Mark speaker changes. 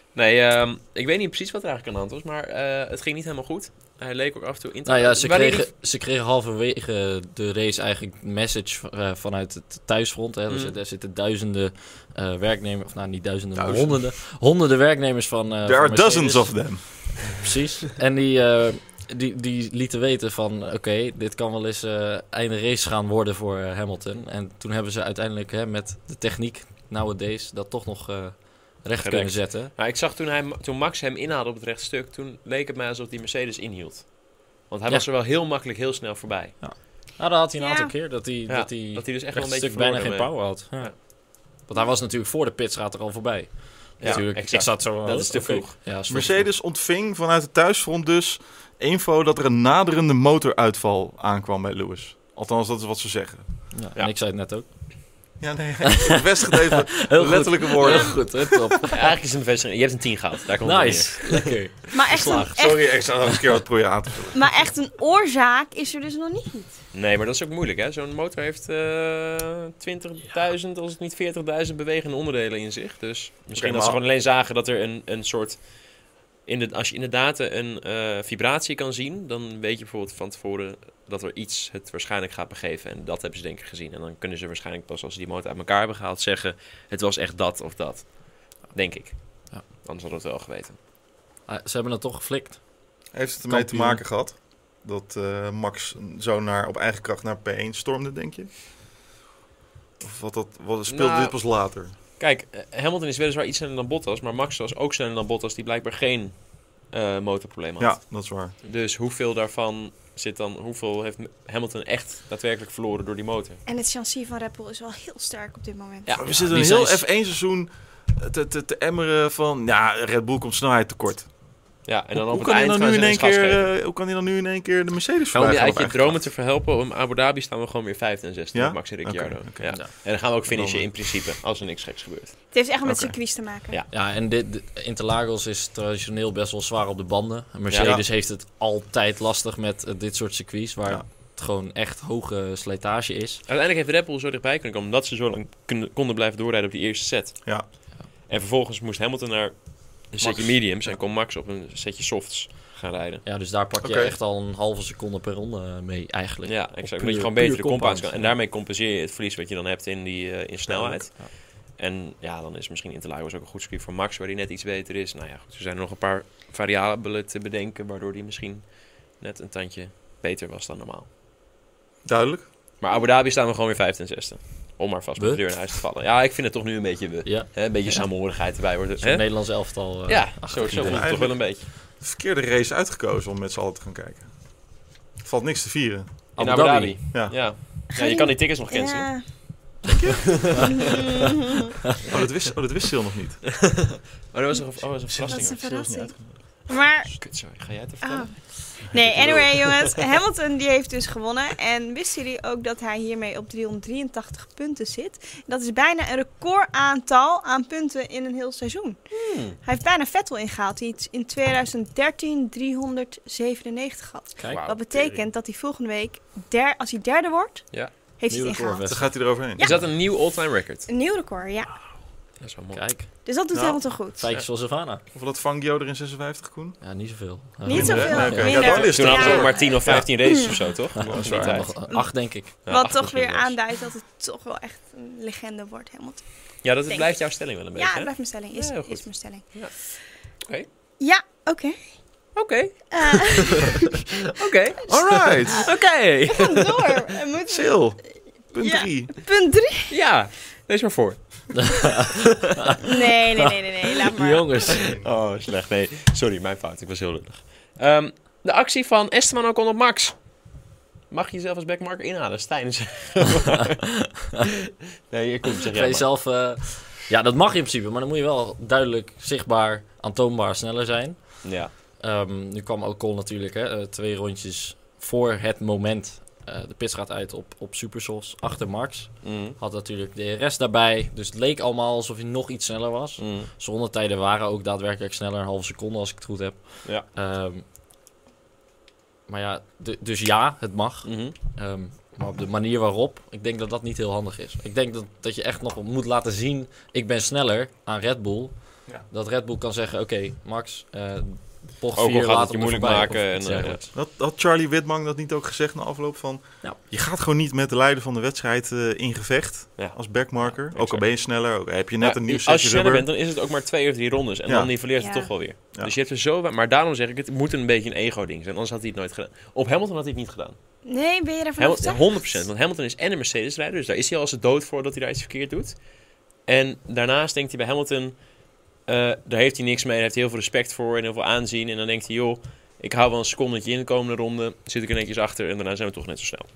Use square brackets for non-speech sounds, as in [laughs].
Speaker 1: Nee, ehm, ik weet niet precies wat er eigenlijk aan de hand was, maar eh, het ging niet helemaal goed. Hij leek ook af en toe in te
Speaker 2: Nou ja, ze
Speaker 1: Waren jullie-
Speaker 2: kregen, ze kregen halverwege de race eigenlijk een message eh, vanuit het thuisfront. Hè. Er,
Speaker 1: Mm.
Speaker 2: zitten, er zitten duizenden eh, werknemers, of nou niet duizenden, maar
Speaker 3: Duizenden.
Speaker 2: honderden, honderden werknemers van. eh
Speaker 3: There
Speaker 2: van
Speaker 3: are
Speaker 2: Mercedes.
Speaker 3: dozens of them.
Speaker 2: Precies. En die, eh, die, die lieten weten van, oké, dit kan wel eens eh einde race gaan worden voor eh, Hamilton. En toen hebben ze uiteindelijk hè, met de techniek nowadays dat toch nog eh, recht kunnen zetten.
Speaker 1: Maar Nou, ik zag toen, hij, toen Max hem inhaalde op het rechtstuk, toen leek het mij alsof die Mercedes inhield. Want hij
Speaker 2: Ja.
Speaker 1: was er wel heel makkelijk heel snel voorbij.
Speaker 2: Nou, dat had hij een
Speaker 4: Ja.
Speaker 2: aantal keer dat hij,
Speaker 1: Ja,
Speaker 2: dat hij
Speaker 1: Dat hij dus echt wel
Speaker 2: echt
Speaker 1: een
Speaker 2: een
Speaker 1: beetje
Speaker 2: stuk bijna geen
Speaker 1: verloren daarmee.
Speaker 2: power had. Ja.
Speaker 1: Ja.
Speaker 2: Want hij was natuurlijk voor de pitstraat er al voorbij.
Speaker 1: Ja,
Speaker 2: natuurlijk.
Speaker 1: exact.
Speaker 2: Ik zat zo...
Speaker 1: Dat is te
Speaker 2: oké.
Speaker 1: vroeg.
Speaker 2: Ja, is te
Speaker 3: Mercedes ontving vanuit het thuisfront dus info dat er een naderende motoruitval aankwam bij Lewis. Althans, dat is wat ze zeggen.
Speaker 2: vroeg. Ja,
Speaker 1: Ja.
Speaker 2: En ik zei het net ook.
Speaker 3: Ja, [laughs] nee, bevestig even
Speaker 2: [laughs] Heel
Speaker 3: letterlijke
Speaker 2: Heel
Speaker 3: woorden.
Speaker 2: goed, hè, top.
Speaker 1: Ja, Eigenlijk is het een bevestiging. Je hebt een 10 gehad. Daar komt het op neer.
Speaker 2: nice. Lekker.
Speaker 4: Maar echt, een,
Speaker 2: Geslaagd.
Speaker 4: echt,
Speaker 3: Sorry, ik zou nog een keer wat proberen aan te vullen.
Speaker 4: maar echt een oorzaak is er dus nog niet.
Speaker 1: Nee, maar dat is ook moeilijk, hè? Zo'n motor heeft eh 20.000, als het niet 40.000 bewegende onderdelen in zich. Dus misschien
Speaker 3: Oké,
Speaker 1: dat ze
Speaker 3: maar-
Speaker 1: gewoon alleen zagen dat er een, een soort... In de, als je in de data een eh, vibratie kan zien, dan weet je bijvoorbeeld van tevoren dat er iets het waarschijnlijk gaat begeven. En dat hebben ze denk ik gezien. En dan kunnen ze waarschijnlijk pas als ze die motor uit elkaar hebben gehaald zeggen... het was echt dat of dat. Denk ik.
Speaker 2: Ja.
Speaker 1: Anders hadden we het wel geweten.
Speaker 2: Ah, ze hebben het toch geflikt.
Speaker 3: Heeft het ermee te
Speaker 2: Kampioen.
Speaker 3: maken gehad dat eh, Max zo naar, op eigen kracht naar P1 stormde, denk je? Of wat dat, wat, speelde
Speaker 1: Nou,
Speaker 3: dit pas later?
Speaker 1: Kijk, eh, Hamilton is weliswaar iets sneller dan Bottas, maar Max was ook sneller dan Bottas, die blijkbaar geen eh motorprobleem had.
Speaker 3: Ja, dat is waar.
Speaker 1: Dus hoeveel daarvan zit dan, hoeveel heeft Hamilton echt daadwerkelijk verloren door die motor?
Speaker 4: En het chassis van Red Bull is wel heel sterk op dit moment.
Speaker 1: Ja.
Speaker 3: We zitten een
Speaker 2: die
Speaker 3: heel
Speaker 2: zijn-
Speaker 3: F1-seizoen te, te, te emmeren van... Ja, Red Bull komt snelheid tekort.
Speaker 1: Ja, en dan
Speaker 3: hoe,
Speaker 1: op het
Speaker 3: kan hij
Speaker 1: eind
Speaker 3: dan
Speaker 1: gaan
Speaker 3: nu
Speaker 1: ze
Speaker 3: in één
Speaker 1: eens gas
Speaker 3: keer,
Speaker 1: geven.
Speaker 3: eh, hoe kan hij dan nu in één keer de Mercedes
Speaker 1: Ja, om
Speaker 3: voorbij
Speaker 1: je
Speaker 3: gaan op
Speaker 1: uit je
Speaker 3: eigen
Speaker 1: dromen te verhelpen, om Abu Dhabi staan we gewoon weer 5 en 6
Speaker 3: Ja?
Speaker 1: met Max en Ricciardo.
Speaker 3: Oké, oké.
Speaker 1: Ja.
Speaker 2: Ja.
Speaker 1: En dan gaan we ook
Speaker 3: Dan,
Speaker 1: finishen
Speaker 3: eh,
Speaker 1: in principe, als er niks geks gebeurt.
Speaker 4: Het heeft echt met
Speaker 3: Oké.
Speaker 4: circuits te maken.
Speaker 1: Ja.
Speaker 2: Ja, en dit, de- Interlagos is traditioneel best wel zwaar op de banden. En Mercedes heeft het altijd lastig met eh, dit soort circuits, waar
Speaker 3: Ja.
Speaker 2: het gewoon echt hoge slijtage is.
Speaker 1: Uiteindelijk heeft Red Bull zo dichtbij kunnen komen, omdat ze zo lang kunnen- konden blijven doorrijden op die eerste set.
Speaker 3: Ja.
Speaker 1: En vervolgens moest Hamilton naar een setje mediums en kon Max op een setje softs gaan rijden.
Speaker 2: Ja, dus daar pak je
Speaker 3: Oké.
Speaker 2: echt al een halve seconde per ronde eh, mee eigenlijk.
Speaker 1: Ja, exact.
Speaker 2: puur-
Speaker 1: Omdat je gewoon
Speaker 2: puur
Speaker 1: beter de compounds
Speaker 2: compounds,
Speaker 1: kan. En
Speaker 2: ja.
Speaker 1: daarmee compenseer je het verlies wat je dan hebt in, die, eh, in snelheid.
Speaker 2: Ja.
Speaker 1: En ja, dan is misschien Interlagos ook een goed circuit voor Max, waar die net iets beter is. Nou ja, goed, er zijn nog een paar variabelen te bedenken, waardoor die misschien net een tandje beter was dan normaal.
Speaker 3: Duidelijk.
Speaker 1: Maar Abu Dhabi staan we gewoon weer vijfde en zesde. Om maar vast met
Speaker 2: We?
Speaker 1: de deur in huis te vallen. Ja, ik vind het toch nu een beetje we.
Speaker 2: Ja,
Speaker 1: Hè, een beetje
Speaker 2: Ja.
Speaker 1: saamhorigheid erbij worden.
Speaker 2: zo'n
Speaker 1: hè?
Speaker 2: Nederlands elftal. eh,
Speaker 1: Ja,
Speaker 2: achter
Speaker 1: zo, zo
Speaker 2: iedereen.
Speaker 1: voelt het toch wel een beetje.
Speaker 3: Verkeerde race uitgekozen om met z'n allen te gaan kijken. Er valt niks te vieren.
Speaker 1: In Abu Dhabi.
Speaker 3: Ja.
Speaker 1: Ja. ja, je kan die tickets nog cancelen.
Speaker 4: Ja.
Speaker 3: Oh, dat wist, oh, dat wist Sil nog niet.
Speaker 1: Oh, dat was een, oh, dat was een
Speaker 4: Dat is
Speaker 1: verrassing.
Speaker 4: een verrassing. Maar
Speaker 1: Kut, sorry. Ga jij het even
Speaker 4: Ah.
Speaker 1: vertellen?
Speaker 4: Nee, anyway jongens, Hamilton die heeft dus gewonnen. En wisten jullie ook dat hij hiermee op 383 punten zit? Dat is bijna een recordaantal aan punten in een heel seizoen. Hij heeft bijna Vettel ingehaald, die het in 2013 397 had.
Speaker 2: Kijk,
Speaker 1: Wauw.
Speaker 4: Wat betekent dat hij volgende week, der, als hij derde wordt,
Speaker 1: Ja.
Speaker 4: heeft
Speaker 2: Nieuw
Speaker 4: hij het
Speaker 2: record
Speaker 4: ingehaald.
Speaker 3: Dan gaat hij eroverheen.
Speaker 1: Is dat een nieuw all-time record?
Speaker 4: Een nieuw record, ja.
Speaker 1: Dat is wel mooi.
Speaker 2: kijk.
Speaker 4: Dus dat doet
Speaker 3: Nou,
Speaker 4: Hamilton goed.
Speaker 2: Feitjes van Savannah.
Speaker 3: Hoeveel had Fangio er in 56, Koen?
Speaker 2: Ja, niet zoveel. Eh,
Speaker 4: Niet
Speaker 3: Minder,
Speaker 4: zoveel,
Speaker 3: hè?
Speaker 2: Oké.
Speaker 3: Ja,
Speaker 4: minder.
Speaker 3: dat is
Speaker 1: Toen
Speaker 3: Ja.
Speaker 1: hadden ze ook maar 10 of 15 races of zo, toch?
Speaker 2: Ja,
Speaker 1: In die
Speaker 3: waar.
Speaker 1: tijd.
Speaker 2: nog acht denk ik.
Speaker 1: Ja,
Speaker 4: Wat
Speaker 1: acht
Speaker 4: toch
Speaker 1: misschien
Speaker 4: weer
Speaker 1: zelfs.
Speaker 4: aanduidt dat het toch wel echt een legende wordt, Hamilton.
Speaker 1: Ja, dat
Speaker 4: Denk
Speaker 1: blijft
Speaker 4: ik.
Speaker 1: jouw stelling wel een
Speaker 4: Ja,
Speaker 1: beetje.
Speaker 4: dat
Speaker 1: hè?
Speaker 4: blijft mijn stelling. Is,
Speaker 1: Ja, heel goed.
Speaker 4: is mijn stelling.
Speaker 1: Ja. Oké.
Speaker 4: Ja, oké.
Speaker 1: Oké,
Speaker 4: Eh, [laughs]
Speaker 1: oké,
Speaker 3: Alright.
Speaker 4: [laughs]
Speaker 1: oké.
Speaker 4: we gaan door. We moeten-
Speaker 3: Sil. Punt
Speaker 4: Ja.
Speaker 3: 3.
Speaker 4: Punt drie.
Speaker 1: Ja, lees maar
Speaker 4: [laughs]
Speaker 1: voor.
Speaker 4: Nee, nee, nee, nee, nee. Laat maar.
Speaker 2: Jongens.
Speaker 1: Oh, slecht. Nee, sorry, mijn fout. Ik was heel lullig. Ehm, de actie van Esteban Ocon op Max. Mag je jezelf als backmarker inhalen,
Speaker 4: [laughs]
Speaker 1: Stijn? [laughs] nee, ik kom zeg
Speaker 2: Ga
Speaker 1: jij
Speaker 2: je
Speaker 1: maar.
Speaker 2: zelf, eh, ja, dat mag in principe, maar dan moet je wel duidelijk, zichtbaar, aantoonbaar sneller zijn.
Speaker 1: Ja,
Speaker 2: Ehm, nu kwam Ocon natuurlijk hè, eh, twee rondjes voor het moment eh, de pits gaat uit op, op Supersos achter Max.
Speaker 1: Mm,
Speaker 2: Had natuurlijk DRS daarbij. Dus het leek allemaal alsof hij nog iets sneller was.
Speaker 1: mm.
Speaker 2: Zijn rondetijden waren ook daadwerkelijk sneller, een halve seconde als ik het goed heb.
Speaker 1: Ja.
Speaker 2: Ehm, maar ja, du- dus ja, het mag.
Speaker 1: Mhm.
Speaker 2: Ehm, maar op de manier waarop, ik denk dat dat niet heel handig is. Ik denk dat, dat je echt nog moet laten zien, ik ben sneller aan Red Bull.
Speaker 3: Ja.
Speaker 2: Dat Red Bull kan zeggen, oké Max, eh bocht
Speaker 1: Ook al
Speaker 2: vier,
Speaker 1: gaat
Speaker 2: laat
Speaker 1: het je
Speaker 2: hem er
Speaker 1: moeilijk maken
Speaker 2: voorbij, of
Speaker 1: en,
Speaker 2: iets
Speaker 1: eh,
Speaker 2: dergelijks.
Speaker 3: Had, had Charlie Whitman dat niet ook gezegd na afloop van...
Speaker 4: Nou,
Speaker 2: Ja.
Speaker 3: Je gaat gewoon niet met de leider van de wedstrijd eh, in gevecht
Speaker 1: Ja.
Speaker 3: als backmarker.
Speaker 1: Ja,
Speaker 3: ook al
Speaker 1: exact.
Speaker 3: ben je sneller, ook, al heb je net
Speaker 1: Ja,
Speaker 3: een nieuw
Speaker 1: Als je
Speaker 3: setje
Speaker 1: sneller
Speaker 3: rubber.
Speaker 1: bent, dan is het ook maar twee of drie rondes. En
Speaker 3: Ja.
Speaker 1: dan nivelleert het
Speaker 4: Ja.
Speaker 1: toch wel weer.
Speaker 3: Ja.
Speaker 1: Dus je hebt er zo... Maar daarom zeg ik, het moet een beetje een ego-ding zijn. Anders had hij het nooit gedaan. Op Hamilton had hij het niet gedaan.
Speaker 4: Nee, ben je daarvan
Speaker 1: Hamilton,
Speaker 4: overtuigd?
Speaker 1: 100%. Want Hamilton is en een Mercedes-rijder. Dus daar is hij al als het dood voor dat hij daar iets verkeerd doet. En daarnaast denkt hij bij Hamilton... eh, daar heeft hij niks mee. Daar heeft hij heel veel respect voor en heel veel aanzien. En dan denkt hij, joh... Ik hou wel een secondetje in de komende ronde. Zit ik er netjes achter. En daarna zijn we toch net zo snel.